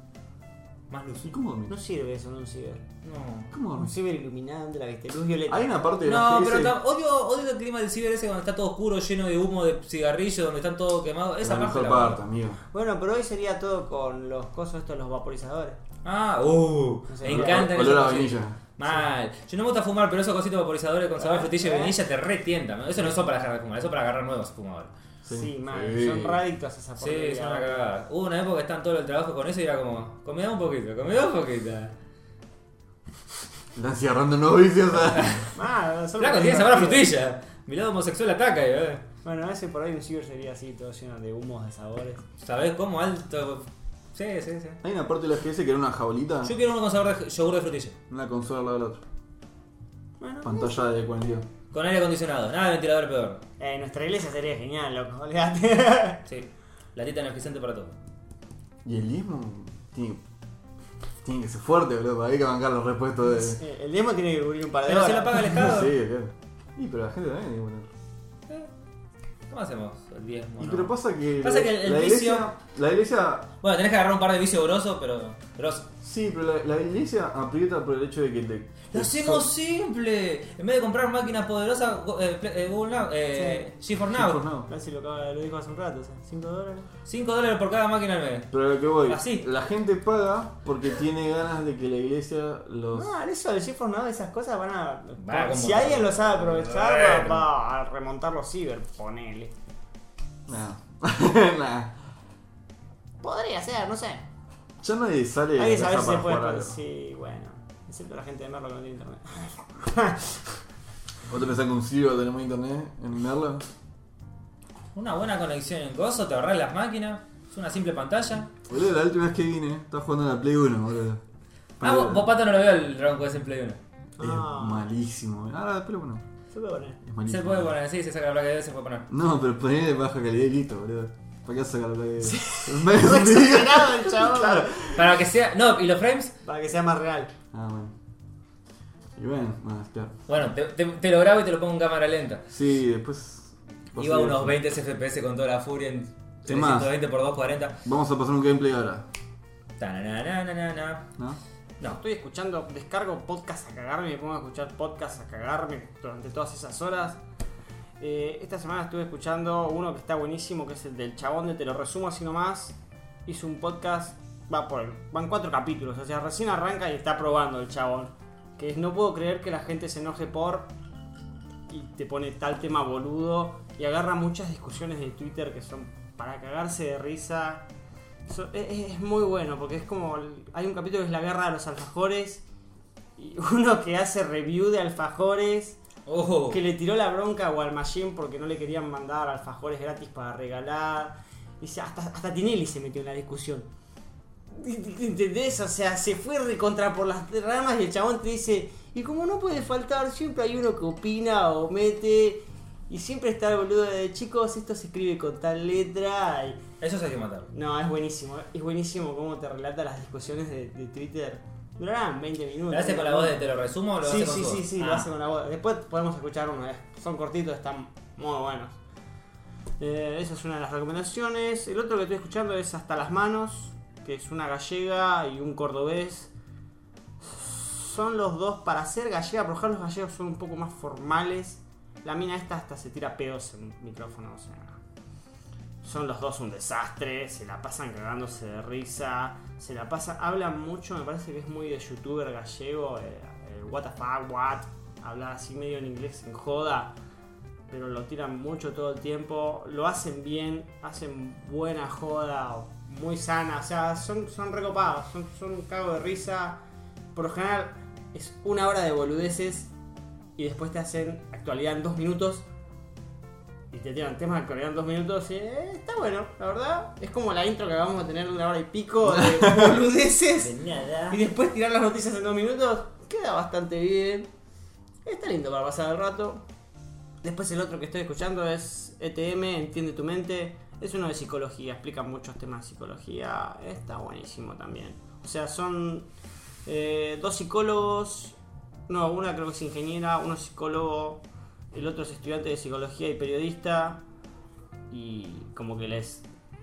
Más luz. ¿Y cómo no dormís? sirve eso, no un Seeger. No. ¿Cómo Un dormís? Seeger iluminado, la viste, luz violeta. Hay una parte de la No, pero AGS. tam- odio, odio el clima del ciber ese cuando está todo oscuro, lleno de humo, de cigarrillo, donde están todos quemados. Esa La parte. mejor la- parte, amigo. Bueno, pero hoy sería todo con los cosos estos, los vaporizadores. Ah, uh. No sé, Me olor- encantan Olor esas a cositas. vainilla. Mal. Yo no me gusta fumar, pero esos cositos vaporizadores con sabor a frutilla y ¿eh? vainilla te retientan. ¿no? Eso no son para dejar de fumar, eso es para agarrar nuevos fumadores. Sí. Sí, man, Sí. son radictos a esa Sí, porquería. son una cagada. Hubo una época que estaban todo el trabajo con eso y era como, comida un poquito, comida un poquito. Están cerrando novicios. Ah, son Flaco, los- tiene sabor a frutilla. Mi lado homosexual ataca, y, eh. Bueno, ese por ahí un ciber sería así, todo lleno de humos, de sabores. ¿Sabés cómo alto? Sí, sí, sí. Hay una parte de la AGS que era una jaulita. Yo quiero uno con sabor de yogur de frutilla. Una consola al lado de la otra. Bueno, Pantalla de 42. Con aire acondicionado, nada de ventilador peor. eh, nuestra iglesia sería genial, loco, olvídate. Sí. La tita energizante para todo. Y el diezmo tiene, tiene que ser fuerte, boludo. Hay que bancar los repuestos de. Sí, Eh, El demo tiene que cubrir un par de Pero se horas. la paga el Estado. claro. Y pero la gente también tiene que poner. ¿Cómo hacemos el diezmo? Y no? pero pasa que. Pasa que el- el la iglesia. La iglesia. Bueno, tenés que agarrar un par de vicios grosos, pero. grosos. Sí, pero la, la iglesia aprieta por el hecho de que te. Lo hacemos simple. En vez de comprar máquinas poderosas, go- eh, Play- eh, Google Now, eh, G4 Now. No. Nancy lo, acaba- lo dijo hace un rato, o sea, 5 dólares. 5 dólares por cada máquina al mes. Pero a lo que voy, Así. la gente paga porque tiene ganas de que la iglesia los. No, eso del GeForce Now, esas cosas van a. Va, si como- alguien lo sabe aprovechar, Bueno. va, va a remontar los ciber, ponele. Nada. Nah. Podría ser, no sé. Ya nadie sale de Hay que la saber casa si se para puede. jugar pero algo. Sí, bueno. Excepto la gente de Merlo que no tiene internet. ¿Vos te pensás que un ciber tenemos internet en Merlo? Una buena conexión en gozo, te ahorras las máquinas. Es una simple pantalla. Boludo, la última vez que vine, estaba jugando en la Play 1, boludo. Ah, vos, vos, pato no lo veo el Dragon Quest en Play 1. Es Ah. malísimo. Ah, Ahora, pero bueno, Se puede poner. es malísimo. Se puede poner, sí, se saca la placa de video, se puede poner. No, pero poné de baja calidad y listo, boludo. ¿Para qué sacar la Play 1? Exagerado el chabón. Para que sea. No, ¿y los frames? Para que sea más real. Ah, bueno. Y bueno, nada, claro. Bueno, te, te- te lo grabo y te lo pongo en cámara lenta. Sí, después. Iba a unos eso. 20 FPS con toda la furia en ¿Qué más? 320 por 240. Vamos a pasar un gameplay ahora, Tananananana. ¿no? No, Estoy escuchando, descargo podcast a cagarme, me pongo a escuchar podcast a cagarme durante todas esas horas. Eh, esta semana estuve escuchando uno que está buenísimo, que es el del chabón de Te lo resumo así nomás. Hizo un podcast, va por, van cuatro capítulos, o sea, recién arranca y está probando el chabón. Que es, no puedo creer que la gente se enoje por y te pone tal tema boludo y agarra muchas discusiones de Twitter que son para cagarse de risa. So- es- es, es muy bueno porque es como el- hay un capítulo que es la guerra de los alfajores y uno que hace review de alfajores ojo. que le tiró la bronca a Walmachín porque no le querían mandar alfajores gratis para regalar. Y se- hasta, hasta Tinelli se metió en la discusión. ¿Entendés? O sea, se fue recontra por las ramas y el chabón te dice, y como no puede faltar, siempre hay uno que opina o mete. Y siempre está el boludo de chicos, esto se escribe con tal letra. y- Eso hay que matarlo. no, es buenísimo. Es buenísimo cómo te relata las discusiones de, de Twitter. Durarán 20 minutos. ¿Lo hace con la voz de te lo resumo o lo Sí, hace con sí, su sí, voz? sí, Ah. lo hace con la voz. Después podemos escuchar uno. eh. Son cortitos, están muy buenos. Eh, esa es una de las recomendaciones. El otro que estoy escuchando es Hasta las Manos, que es una gallega y un cordobés. Son los dos para ser gallega, pero ojalá los gallegos son un poco más formales. La mina esta hasta se tira pedos en micrófono, o sea. Son los dos un desastre, se la pasan cagándose de risa, se la pasan, hablan mucho, me parece que es muy de youtuber gallego, eh, el what the fuck, what, habla así medio en inglés en joda, pero lo tiran mucho todo el tiempo, lo hacen bien, hacen buena joda, muy sana, o sea, son, son recopados, son, son un cago de risa, por lo general es una hora de boludeces y después te hacen actualidad en dos minutos y te tiran temas que duran dos minutos y eh, está bueno, la verdad. Es como la intro que vamos a tener de una hora y pico de De boludeces. nada. Y después tirar las noticias en dos minutos. Queda bastante bien. Está lindo para pasar el rato. Después el otro que estoy escuchando es ETM, Entiende tu mente. Es uno de psicología, explica muchos temas de psicología. Está buenísimo también. O sea, son eh, dos psicólogos. No, una creo que es ingeniera, uno es psicólogo, el otro es estudiante de psicología y periodista. Y como que les.